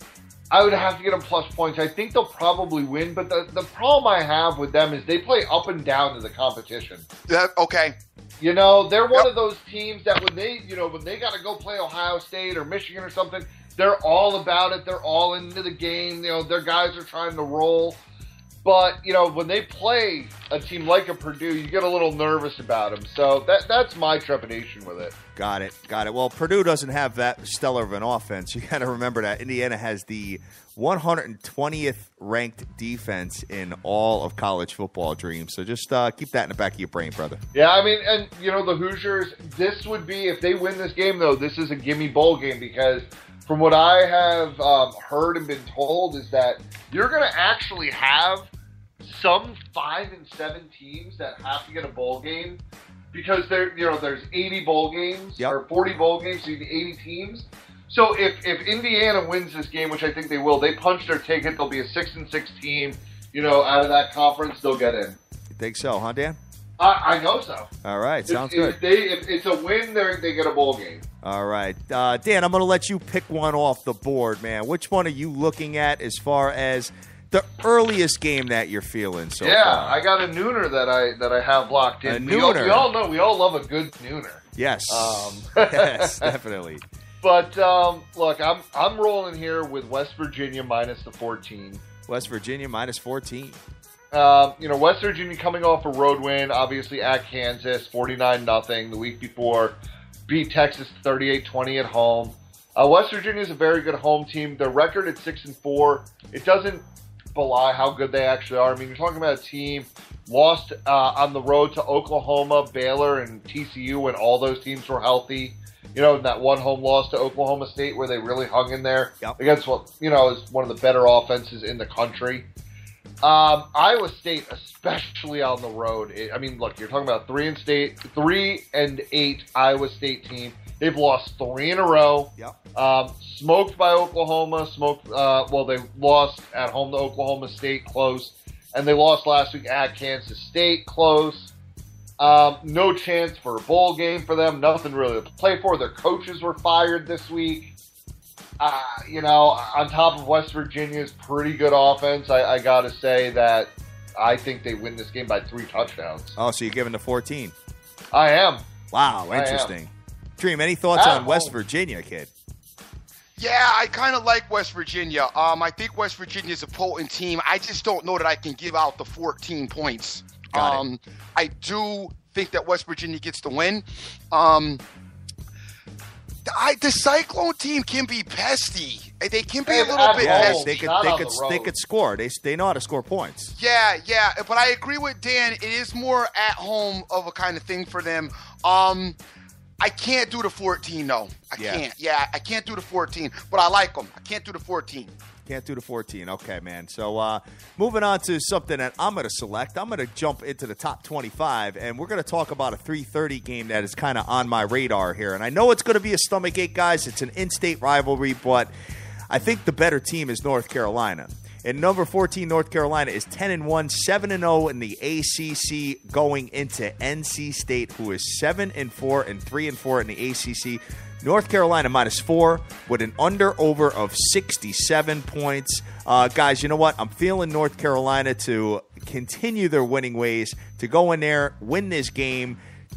I would have to get them plus points. I think they'll probably win, but the the problem I have with them is they play up and down to the competition. that, okay, You know, they're one Yep. of those teams that when they, you know, when they got to go play Ohio State or Michigan or something, they're all about it. They're all into the game. You know, their guys are trying to roll. But you know, when they play a team like a Purdue, you get a little nervous about them. So that that's my trepidation with it. Got it. Got it. Well, Purdue doesn't have that stellar of an offense. You got to remember that Indiana has the 120th ranked defense in all of college football. dreams. So just uh, keep that in the back of your brain, brother. Yeah, I mean, and you know, the Hoosiers. This would be if they win this game, though. This is a gimme bowl game because, from what I have um, heard and been told, is that you're going to actually have some five and seven teams that have to get a bowl game because there, you know, there's 80 bowl games Yep. or 40 bowl games, so you need 80 teams. So if if Indiana wins this game, which I think they will, they punch their ticket. They'll be a six and six team. You know, out of that conference, they'll get in. You think so, huh, Dan? I, I know so. All right. Sounds if, good. If, they, if it's a win, they they get a bowl game. All right, uh, Dan. I'm going to let you pick one off the board, man. Which one are you looking at as far as the earliest game that you're feeling so yeah, far. I got a nooner that I that I have locked in. A we, all, nooner. we all know we all love a good nooner. yes, Um, yes, definitely. But um, look, I'm I'm rolling here with West Virginia minus the 14. West Virginia minus 14. Um, you know, West Virginia coming off a road win, obviously at Kansas, 49 nothing. The week before, beat Texas 38-20 at home. Uh, West Virginia is a very good home team. Their record at six and four, it doesn't belie how good they actually are. I mean, you're talking about a team lost uh, on the road to Oklahoma, Baylor, and TCU when all those teams were healthy. You know, that one home loss to Oklahoma State where they really hung in there Yep. against what you know is one of the better offenses in the country. Um, Iowa State, especially on the road. It, I mean, look, you're talking about three and state, three and eight Iowa State team. They've lost three in a row. Yep. Um, smoked by Oklahoma. Smoked. Uh, well, they lost at home to Oklahoma State, close, and they lost last week at Kansas State, close. Um, no chance for a bowl game for them. Nothing really to play for. Their coaches were fired this week. Uh, you know, on top of West Virginia's pretty good offense, I, I got to say that I think they win this game by three touchdowns. Oh, so you're giving the 14. I am. Wow, I am. interesting. Dream, any thoughts At on West home. Virginia, kid? Yeah, I kind of like West Virginia. Um, I think West Virginia is a potent team. I just don't know that I can give out the 14 points. Got it. um, I do think that West Virginia gets the win. Um, the, I, the Cyclone team can be pesty. They can be a little bit home. Yes, pesty. they could, not they could, the they could score. They, they know how to score points. Yeah, yeah, but I agree with Dan. It is more at home of a kind of thing for them. Um, I can't do the 14 though. I Yeah. can't. Yeah, I can't do the 14, but I like them. I can't do the 14. Can't do the 14. Okay, man. So uh, moving on to something that I'm going to select. I'm going to jump into the top 25, and we're going to talk about a 3:30 game that is kind of on my radar here. And I know it's going to be a stomach ache, guys. It's an in-state rivalry, but I think the better team is North Carolina. And number 14, North Carolina is 10 and 1, 7 and 0 in the ACC going into NC State, who is 7 and 4 and 3 and 4 in the ACC. North Carolina minus four with an under over of 67 points. Uh, guys, you know what? I'm feeling North Carolina to continue their winning ways, to go in there, win this game.